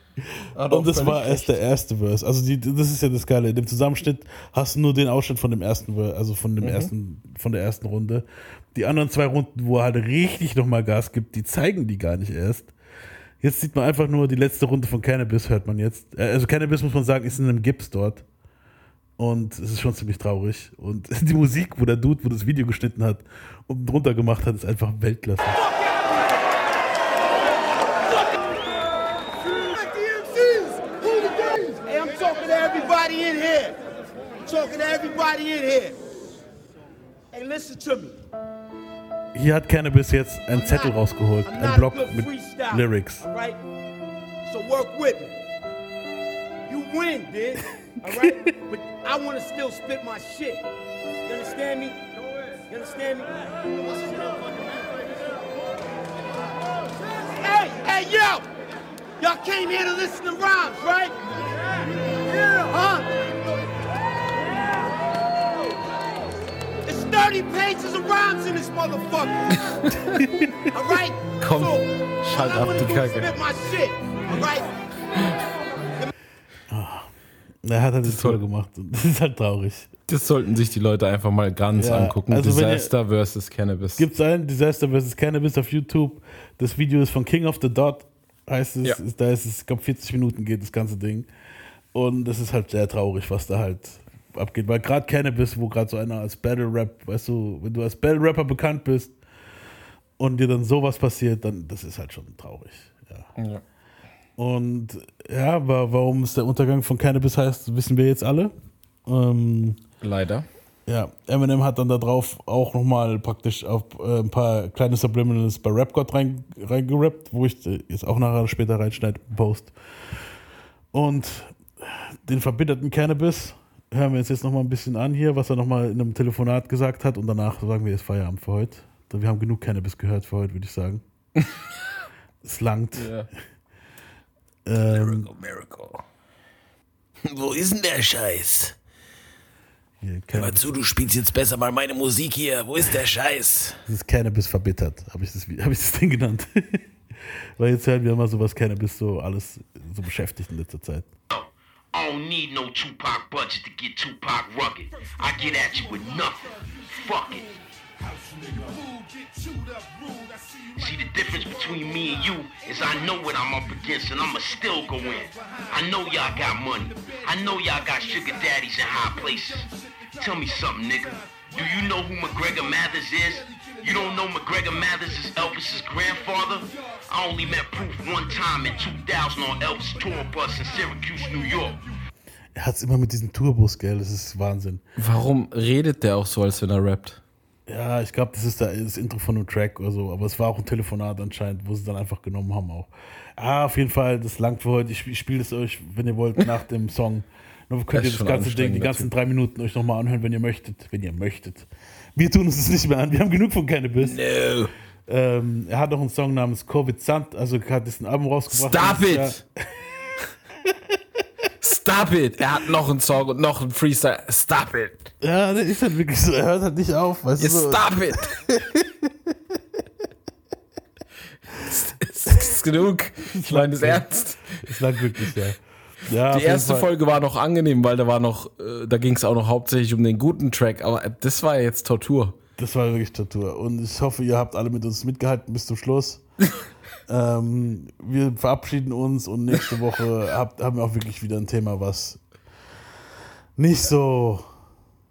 Und das war erst der erste Verse. Also die, das ist ja das Geile. In dem Zusammenschnitt hast du nur den Ausschnitt von dem ersten Verse, also von dem Mhm. ersten, von der ersten Runde. Die anderen zwei Runden, wo er halt richtig nochmal Gas gibt, die zeigen die gar nicht erst. Jetzt sieht man einfach nur die letzte Runde von Cannabis, hört man jetzt. Äh, Also Cannabis, muss man sagen, ist in einem Gips dort. Und es ist schon ziemlich traurig. Und die Musik, wo der Dude, wo das Video geschnitten hat und drunter gemacht hat, ist einfach Weltklasse. Everybody in here. Hey, listen to me. Hier hat Cannabis jetzt einen Zettel rausgeholt, I'm einen Block mit Lyrics. All right? So work with me. You win, bitch. All right? but I want to still spit my shit. You understand me? You understand me? Hey, hey, yo! Y'all came here to listen to rhymes, right? Yeah. Huh? 30 pages of rhymes in this motherfucker. All right? Komm, So, schalt I ab die Kacke. shit. Right? Er hat halt das toll gemacht. Das ist halt traurig. Das sollten sich die Leute einfach mal ganz Ja, angucken. also ihr- Disaster versus Cannabis. Gibt's ein Disaster vs. Cannabis auf YouTube. Das Video ist von King of the Dot. heißt es, Ja. da ist es, ich glaube 40 Minuten geht das ganze Ding. Und das ist halt sehr traurig, was da halt abgeht. Weil gerade Cannabis, wo gerade so einer als Battle Rap, weißt du, wenn du als Battle Rapper bekannt bist und dir dann sowas passiert, dann das ist halt schon traurig. Ja. Ja. Und ja, aber warum es der Untergang von Cannabis heißt, wissen wir jetzt alle. Ähm, Leider. ja, Eminem hat dann da drauf auch nochmal praktisch auf äh, ein paar kleine Subliminals bei Rap God rein, reingerappt, wo ich äh, jetzt auch nachher später reinschneide, Post. Und den verbitterten Cannabis hören wir uns jetzt nochmal ein bisschen an hier, was er nochmal in einem Telefonat gesagt hat und danach sagen wir jetzt Feierabend für heute. Wir haben genug Cannabis gehört für heute, würde ich sagen. es langt. Ja. Ähm, Miracle. Wo ist denn der Scheiß? Hör mal zu, du spielst jetzt besser mal meine Musik hier. Wo ist der Scheiß? Das ist Cannabis verbittert, habe ich, das- hab ich das Ding genannt. Weil jetzt hören wir immer so, was Cannabis so alles so beschäftigt in letzter Zeit. I don't need no Tupac budget to get Tupac rugged. I get at you with nothing. Fuck it. See, the difference between me and you is I know what I'm up against and I'ma still go in. I know y'all got money. I know y'all got sugar daddies in high places. Tell me something, nigga. Do you know who McGregor Mathers is? You don't know McGregor Mathers is Elvis's grandfather? I only met Proof one time in 2000 on Elvis tour bus in Syracuse, New York. Er hat es immer mit diesen Turbos, gell? Das ist Wahnsinn. Warum redet der auch so, als wenn er rappt? Ja, ich glaube, das ist da- das Intro von einem Track oder so, aber es war auch ein Telefonat anscheinend, wo sie dann einfach genommen haben auch. Ah, auf jeden Fall, das langt für heute. Ich, ich spiele es euch, wenn ihr wollt, nach dem Song. Dann könnt Das ihr das ganze Ding, die ganzen drei Minuten euch nochmal anhören, wenn ihr möchtet. Wenn ihr möchtet. Wir tun uns das nicht mehr an, wir haben genug von Cannabis. No. Ähm, er hat noch einen Song namens Covid Sant, also hat jetzt ein Album rausgebracht. Stop it! Jahr. Stop it! Er hat noch einen Song und noch einen Freestyle. Stop it! Ja, der ist halt wirklich so, er hört halt nicht auf. Weißt du, Jetzt so. stop it! Es ist, es ist genug. Ich meine das ernst. Es lag wirklich, ja. Ja Die erste. Folge war noch angenehm, weil da war noch, äh, da ging es auch noch hauptsächlich um den guten Track, aber das war jetzt Tortur. Das war wirklich Tortur. Und ich hoffe, ihr habt alle mit uns mitgehalten bis zum Schluss. ähm, wir verabschieden uns und nächste Woche habt, haben wir auch wirklich wieder ein Thema, was nicht so